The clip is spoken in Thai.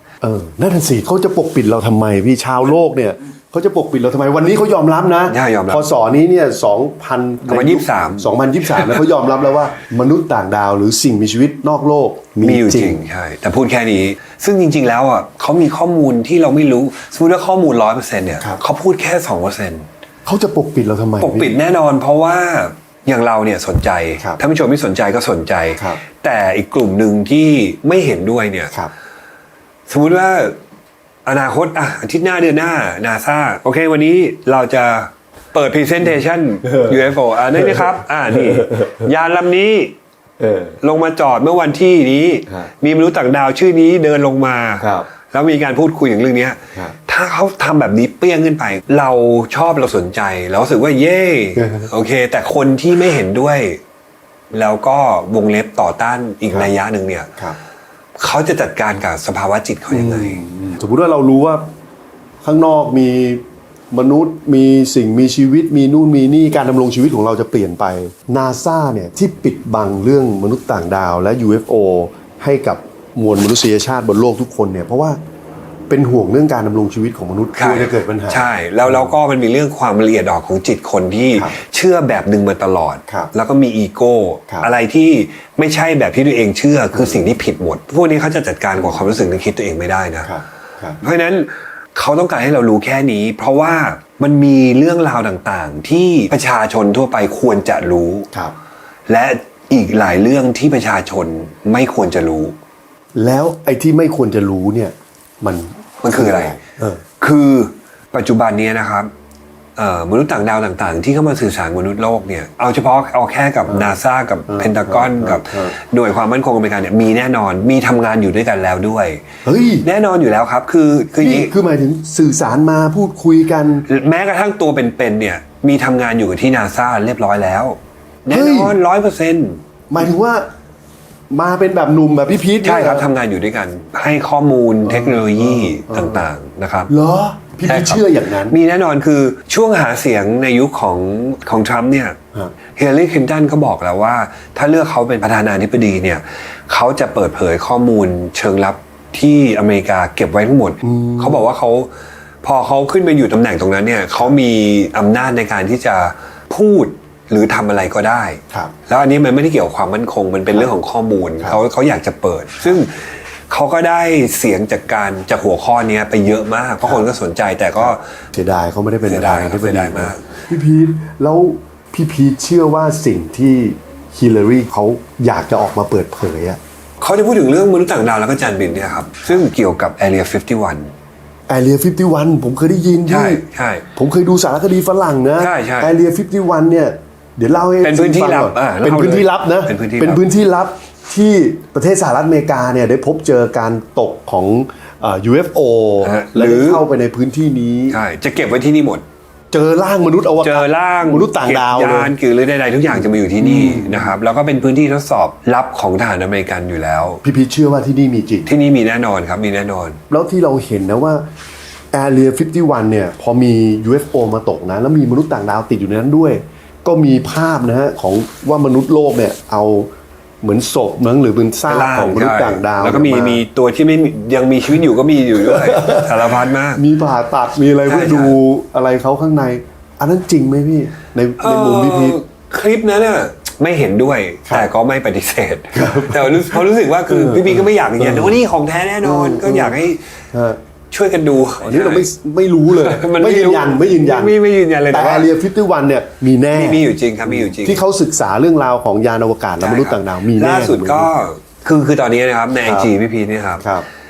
เออนั่นนะสิเขาจะปกปิดเราทำไมพี่ชาวโลกเนี่ย เขาจะปกปิดเราทำไมวันนี้เขายอมรับนะใช่ยอมรับพศนี้เนี่ยสองพัน2023 สองพันยี่สิบสามแล้วเขายอมรับแล้วว่ามนุษย์ต่างดาวหรือสิ่งมีชีวิตนอกโลกมีอยู่จริงใช่แต่พูดแค่นี้ ซึ่งจริง ๆ แล้วอะเขามีข้อมูลที่เราไม่รู้สมมติว่าข้อมูลร้อยเปอร์เซ็นต์เนี่ยครับเขาพูดแค่สองเปอร์เซ็นต์เขาจะปกปิดเราทำไมปกปิดแน่นอน เพราะว่าอย่างเราเนี่ยสนใจครับถ้าผู้ชมไม่สนใจก็สนใจครับแต่อีกกลุ่มหนึ่งที่ไม่เห็นด้วยเนี่ยครับสมมุติว่า อนาคตอะอาทิตย์หน้าเดือนหน้านาซาโอเค วันนี้เราจะเปิด Presentation UFO อ่านี่นะครับ อ่านี่ ยานลำนี้เออลงมาจอดเมื่อวันที่นี้ครับมีมนุษย์ต่างดาวชื่อนี้เดินลงมาครับแล้วมีการพูดคุยอย่างเรื่องเนี้ยครับถ้าเขาทำแบบนี้เปี้ยงขึ้นไป เราชอบเราสนใจเรารู้สึกว่าเย่โอเค แต่คนที่ไม่เห็นด้วย แล้วก็วงเล็บต่อต้านอีกครับนัยยะหนึ่งเนี่ยครับ เขาจะจัดการกับสภาวะจิตเขายังไง สมมติว่าเรารู้ว่าข้างนอกมีมนุษย์มีสิ่งมีชีวิตมีนู่นมีนี่การดำรงชีวิตของเราจะเปลี่ยนไปนาซาเนี่ยที่ปิดบังเรื่องมนุษย์ต่างดาวและ UFO ให้กับมวลมนุษยชาติบนโลกทุกคนเนี่ยเพราะว่า เป็นห่วงเรื่องการดำรงชีวิตของมนุษย์กลัวจะเกิดปัญหา ใช่แล้วแล้วก็มันมีเรื่องความละเอียดอ่อนของจิตคนที่ครับเชื่อแบบหนึ่งมาตลอด ครับแล้วก็มีอีโก้ครับอะไรที่ไม่ใช่แบบที่ตัวเองเชื่อคือสิ่งที่ผิดหมด พวกนี้เขาจะจัดการกับความรู้สึกนึกคิดตัวเองไม่ได้นะ ครับครับ เพราะฉะนั้นเขาต้องการให้เรารู้แค่นี้ เพราะว่ามันมีเรื่องราวต่างๆ ที่ประชาชนทั่วไปควรจะรู้ ครับ และอีกหลายเรื่องที่ประชาชนไม่ควรจะรู้ แล้วไอ้ที่ไม่ควรจะรู้เนี่ย มัน มันคืออะไรเออคือปัจจุบันเนี้ยนะครับเอ่อมนุษย์ต่างดาวต่างๆ ที่เข้ามาสื่อสารกับมนุษย์โลกเนี่ยเอาเฉพาะเอาแค่กับนาซากับเออเพนทากอนเออกับเออหน่วยความมั่นคงอเมริกันเนี่ยมีแน่นอนมีทำงานอยู่ด้วยกันแล้วด้วยเฮ้ยแน่นอนอยู่แล้วครับ คือคืออย่างนี่นี้คือหมายถึงสื่อสารมาพูดคุยกัน แม้กระทั่งตัวเป็นๆเนี่ยมีทำงานอยู่กับที่นาซาเรียบร้อยแล้วแน่เฮ้นยอนร้อยเปอร์เซ็นต์หมายถึงว่า มาเป็นแบบหนุ่มแบบพี่พีทใช่ครับเนี่ยเหอทำงานอยู่ด้วยกัน ให้ข้อมูลเทคโนโลยีต่างๆนะครับเหรอพี่ใช่พีทครับเชื่ออย่างนั้น มีแน่นอนคือช่วงหาเสียงในยุคของของทรัมป์เนี่ยฮะเฮเลรีคลินตันก็บอกแล้วว่า ถ้าเลือกเขาเป็นประธานาธิบดีเนี่ยเขาจะเปิดเผยข้อมูลเชิงลับที่อเมริกาเก็บไว้ทั้งหมด เขาบอกว่าเขาพอเขาขึ้นไปอยู่ตำแหน่งตรงนั้นเนี่ยเขามีอำนาจในการที่จะพูด หรือทำอะไรก็ได้ ครับ แล้วอันนี้มันไม่ได้เกี่ยวกับความมั่นคง มันเป็นเรื่องของข้อมูลครับเขาเขาอยากจะเปิด ซึ่งเขาก็ได้เสียงจากการจากหัวข้อเนี้ยไปเยอะมากเพราะคนก็สนใจแต่ก็เสียดายเขาไม่ได้เป็นเสียดายประธนธิบเสียดายมากพี่พีทแล้วพี่พีทเชื่อว่าสิ่งที่ฮิลลารีเขาอยากจะออกมาเปิดเผยอะเขาจะพูดถึงเรื่องมนุษย์ต่างดาวแล้วก็จานบินเนี่ยครับซึ่งเกี่ยวกับ Area 51แอเรีย51 ผมเคยได้ยินใช่พี่ใช่ผมเคยดูสารคดีฝรั่งนะใช่ใช่แอเรีย51 เนี่ย เดี๋ยวเล่าให้เป็นพื้นที่ฟังลับก่อนอ่าเป็นเล่าพื้นที่เลยลับนะ เป็นพื้นที่เป็นลับพื้นที่ลับที่ประเทศสหรัฐอเมริกาเนี่ยได้พบเจอการตกของเอ่อ UFO ฮะแล้วหรืได้อเข้าไปในพื้นที่นี้ใช่จะเก็บไว้ที่นี่หมด เจอร่างมนุษย์อวกาศเจอร่างมนุษย์ต่างดาวเก็บเลยยานคือหรือใดๆทุกอย่างจะมาอยู่ที่นี่นะครับแล้วก็เป็นพื้นที่ทดสอบลับของทหารอเมริกันอยู่แล้ว พี่พีชเชื่อว่าที่นี่มีจริงที่นี่มีแน่นอนครับมีแน่นอน แล้วที่เราเห็นนะว่า Area 51 เนี่ยพอมี UFO มาตกนะ แล้วมีมนุษย์ต่างดาวติดอยู่ในนั้นด้วย ก็มีภาพนะฮะของว่ามนุษย์โลกเนี่ยเอาเหมือนศพมั้งหรือเป็นซากของมนุษย์ต่างดาวแล้วก็มีามีตัวที่ไม่มียังมีชีวิตอยู่ก็มีอยู่ด้วยสารพัดมากมีผ่าตัดมีอะไรใช่เพื่อใช่ดูอะไรเขาข้างใน อันนั้นจริงไหมพี่ในในมุมพี่พีชเอ่อคลิปนั้นน่ะไม่เห็นด้วยครับแต่ก็ไม่ปฏิเสธแต่ว่ารู้เขารู้สึกว่าคือเออพี่พีก็ไม่อยากยืนยันว่านี่ของแท้แน่นอนก็อยากให้ฮะ ช่วยกันดูอันนี้เราไม่ไม่รู้เลยมันไม่ยืนยันไม่ยืนยันไม่ไม่ยืนยันเลยแต่แต่ว่า Area 51เนี่ยมีแน่มีมีอยู่จริงครับมีอยู่จริงที่เขาศึกษาเรื่องราวของยานอวกาศและมนุษย์ต่างดาวมีแน่ล่าสุดก็คือคือตอนนี้นะครับในไอครับจีพี่พีเนี่ยครับครับ